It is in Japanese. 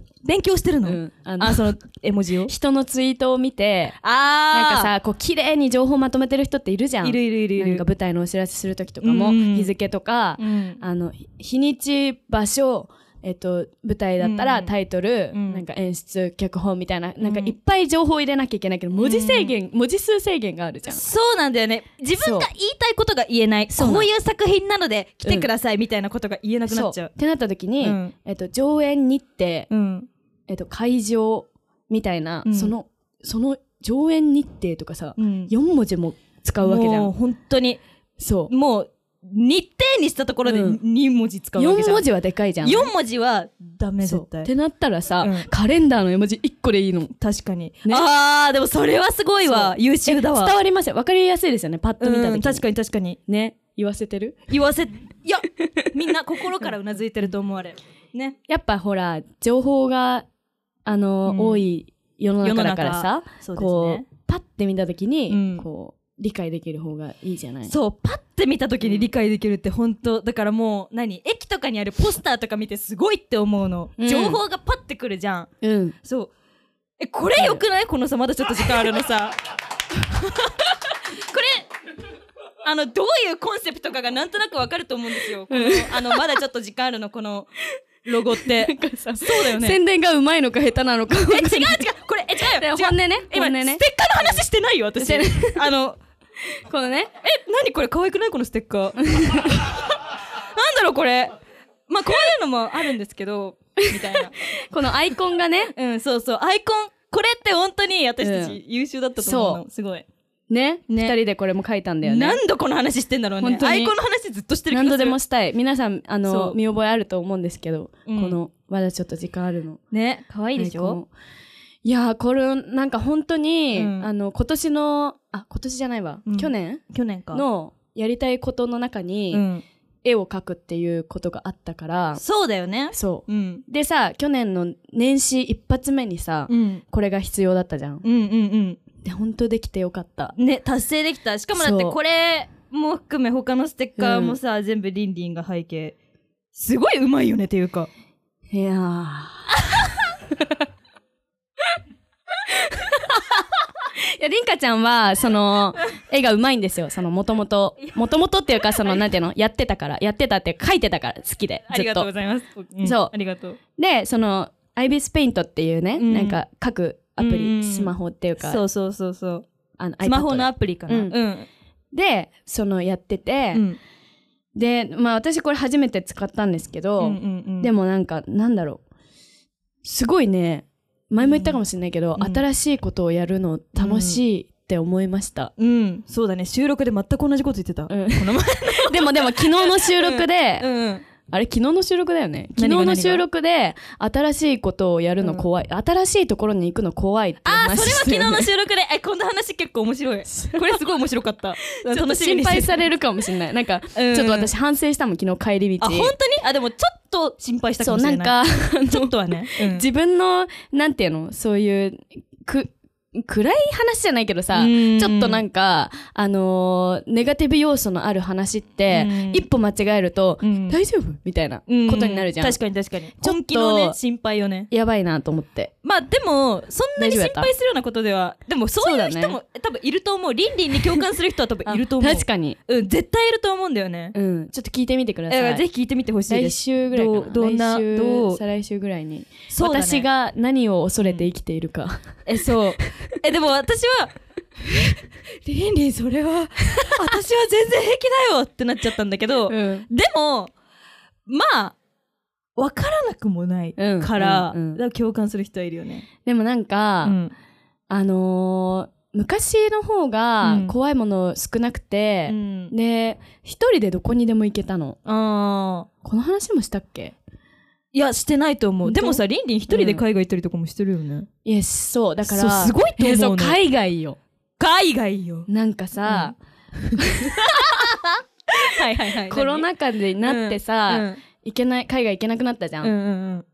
勉強してるの、うん。あの あ、その、絵文字を。人のツイートを見て、あなんかなんかさ、こう、綺麗に情報まとめてる人っているじゃさ、ん。いるいるいるいる。なんか舞台のお知らせするときとかも、うんうん日付とか、うんあのひ日にち場所えっと、舞台だったうらんタイトル、うんなんか演出脚本みたいななんかうんいっぱい情報入れなきゃいけないけど文字制限、文字数制限があるじゃんそうなんだよね。自分がそう言いたいことが言えない。そうなのこういう作品なので来てくださいみたいなことが言えなくなっちゃそうっ。てなった時に、うんえっと、上演日程、うん。えっと、会場みたいな、うんそのその上演日程とかさ、うん四4文字も使うわけじゃもうん本当に、そうもう、日程にしたところでうん2文字使うわけ4じゃん。文字はでかいじゃん4文字はダメそ絶う対ってなったらさ、うんカレンダーの絵文字1個でいいの確かに、ねあーでもそれはすごいわそう優秀伝だわわりますよわかりやすいですよねパッと見た時うんに確かに確かにね言わせてる言わせいやみんな心からうなずいてると思われねやっぱほら情報があの、うん多い世の世の中中だからさそうですこねうパッて見た時に、うんこう理解できる方がいいじゃないそうパッて見た時に理解できるって本当だからもう何駅とかにあるポスターとか見てすごいって思うの、うん情報がパッてくるじゃんう、ん、そうえこれよくないこのさまだちょっと時間あるの さこれあのどういうコンセプトかがなんとなくわかると思うんですよこのあのまだちょっと時間あるのこのロゴってなんかさそうだよね宣伝がうまいのか下手なのかえ違う違うこれえ違うよ違う本音ね今本音ねステッカーの話してないよ私してないあの このねえ何これ可愛くないこのステ ッカーなんだろうこれまあこういうのもあるんですけどみた いなこのアイコンがねうんそうそうアイコンこれって本当に私たうち優秀だったと思うの、そすごい、ね二ね人でこれも書いたんだよね何度この話してんだろうね本当にアイコンの話ずっとしてる気が何する度でもしたい皆さんあそうの見覚えあると思うんですけど、うんこのまだちょっと時間あるのね可愛いでしアイコょンいやーこれなんか本当に、うんあの今年のあ今年じゃないわ、うん去年去年か、のやりたいことの中に、うん、絵を描くっていうことがあったからそうだよねそうんうでさ去年の年始一発目にさ、うんこれが必要だったじゃん、うんうんで本当できてよかったうんね達成できたしかもだってそうこれも含め他のステッカーもさ、全部リンリンが背景すごいうまいよねっていうかいやーいやりんかちゃんはその絵がうまいんですよそのもともともともとっていうかそのなんていうのやってたからやってたっていうか書いてたから好きであずりっがとうごとざいます、んそうありがとうでそのアイビスペイントっていうね、うんなんか書くアプうんうリ、んスマホっていうかそうそうそうそうあのスマホの iPad アプリかなううんんでそのやってて、うんでまあ私これ初めて使ったんですけうど、んうんでもなんかなんだろうすごいね前も言ったかもしれないけど、うんうん新しいことをやるの楽しいって思いました、うんそうだね収録で全く同じこと言って た、うんこの前でもでも昨日の収録で、 うんあれ昨日の収録だよね昨何日がの何が収録で新しいことをやるの怖い、新しいところに行くの怖いってあー話それはし昨て、日ね、の収録でえこんな話結構面白いこれすごい面白かった ちょっと楽し心みにして配されるかもしれないなんか、うんちょっと私反省したもん昨日帰り道あ本当にあでもちょっと心配したかそうもしなれんないか ちょっとはね、うん自分のなんていうのそういうく暗い話じゃないけどさうんちょっとなんかあのーネガティブ要素のある話ってうん一歩間違えるとうん大丈夫みたいなこうんとになるじゃん確かに確かにと本気のね心配よねやばいなと思ってまあでもそんなに大丈夫心やった配するようなことではでもそういうそうだ人も、ね多分いると思う倫理に共感する人は多分いると思うあ確かにうん絶対いると思うんだよね、うんちょっと聞いてみてくだだからさぜいひ聞いてみてほしいで来す週ぐらいかなどうどんな来週どう再来週ぐらいにそうだね私が何を恐れて生きているかえそうえでも私は倫理そ れは私は全然平気だよってなっちゃったんだけど、 うんでもまあ分からなくもないから,、うんうんうんだから共感する人はいるよね。でもなんかうんあのー昔の方がうん怖いもの少なくて、うんで一人でどこにでも行けたのあーこの話もしたっけいやしてないと思う本当でもさリンリン一人で海外行ったりとかもしてるよね、いやそうだからそうすごいと思うのやそう海外よ海外よなんかさ、はいはいはいコロナ禍になってさ、うん行けない海外行けなくなったじゃん、うんうん